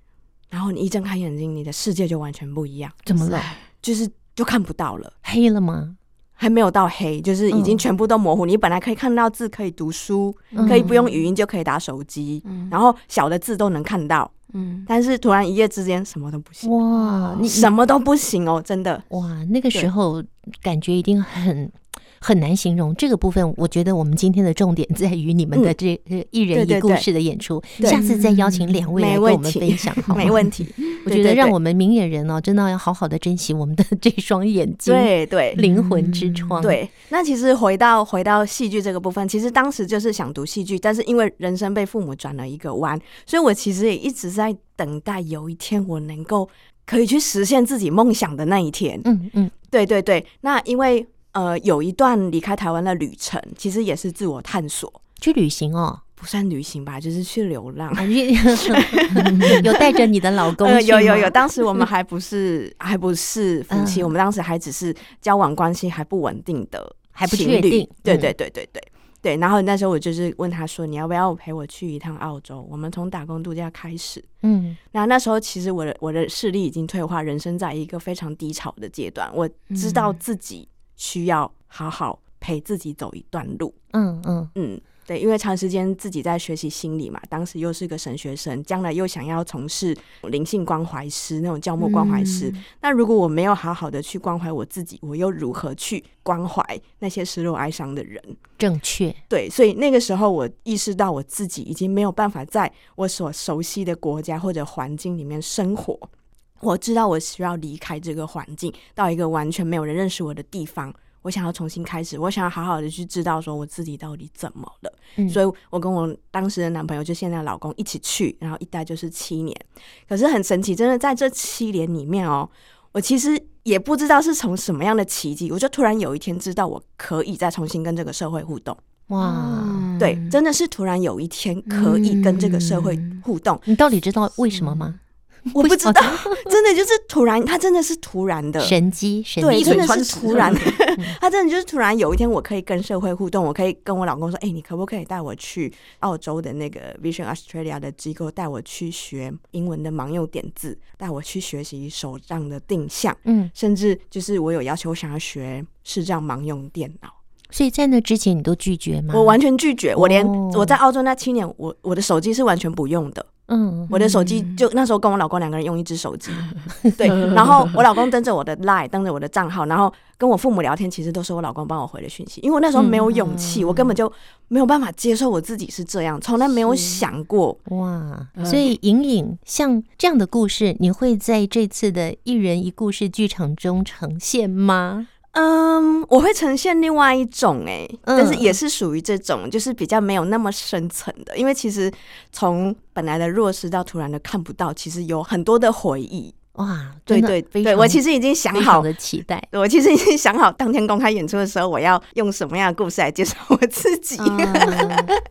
然后你一睁开眼睛，你的世界就完全不一样，怎么了？就是就看不到了。黑了吗？还没有到黑，就是已经嗯全部都模糊。你本来可以看到字，可以读书，可以不用嗯语音就可以打手机，嗯然后小的字都能看到，嗯，但是突然一夜之间什么都不行，哇，你什么都不行哦，真的。哇，那个时候感觉一定很很难形容。这个部分，我觉得我们今天的重点在于你们的这、呃一人嗯对一对故对事的演出，对下次再邀请两位来没跟问我们题 分享，好吗没？问题，我对觉得对让对我们明眼人哦，真的要好好的珍惜我们的 这双眼睛，对对灵魂之窗。，对。那其实回到回到戏剧这个部分，其实当时就是想读戏剧，但是因为人生被父母转了一个弯，所以我其实也一直在等待有一天我能够可以去实现自己梦想的那一天。嗯嗯，对对对，那因为呃有一段离开台湾的旅程，其实也是自我探索，去旅行 哦，不算旅行吧，就是去流浪。啊你 有带着你的老公呃，去有有吗有，，当时我们还不是还不是夫妻，嗯我们当时还只是交往关系还不稳定的还不情确侣定对嗯对对对对对。然后那时候我就是问他说：“你要不要陪我去一趟澳洲？我们从打工度假开始。” 嗯那那时候其实我的我的视力已经退化，人生在一个非常低潮的阶段，我知嗯道自己需要好好陪自己走一段路。嗯嗯，嗯，对，因为长时间自己在学习心理嘛，当时又是个神学生，将来又想要从事灵性关怀师那种教牧关怀嗯师。那如果我没有好好的去关怀我自己，我又如何去关怀那些失落哀伤的人？正确，对，所以那个时候我意识到我自己已经没有办法在我所熟悉的国家或者环境里面生活。我知道我需要离开这个环境，到一个完全没有人认识我的地方。我想要重新开始，我想要好好的去知道说我自己到底怎么了。嗯所以我跟我当时的男朋友，就现在的老公一起去，然后一待就是七年。可是很神奇，真的在这七年里面哦，我其实也不知道是从什么样的奇迹，我就突然有一天知道我可以再重新跟这个社会互动。哇，嗯对，真的是突然有一天可以跟这个社会互动，你到底知道为什么吗？嗯我不知道，真的就是突然，它真的是突然的。哦神机，神对，机真的传是纸突然， 他真的就是突然有一天，我可以跟社会互动，我可以跟我老公说，哎、你可不可以带我去澳洲的那个 Vision Australia 的机构，带我去学英文的盲用点字，带我去学习手账的定向，嗯，甚至就是我有要求，我想要学视障盲用电脑。所以在那之前你都拒绝吗？我完全拒绝，我连哦我在澳洲那七年，我我的手机是完全不用的，嗯，我的手机就那时候跟我老公两个人用一只 手机，对，然后我老公登着我的 Line，登着我的账号，然后跟我父母聊天，其实都是我老公帮我回的讯息，因为我那时候没有勇气，嗯我根本就没有办法接受我自己是这样，从来没有想过。哇，嗯所以隐隐像这样的故事，你会在这次的一人一故事剧场中呈现吗？嗯，我会呈现另外一种哎、嗯但是也是属于这种，就是比较没有那么深层的，因为其实从本来的弱势到突然的看不到，其实有很多的回忆。哇，对真的对非对，常我其实已经想非好常的期待。 我其实已经想好，当天公开演出的时候，我要用什么样的故事来介绍我自己。啊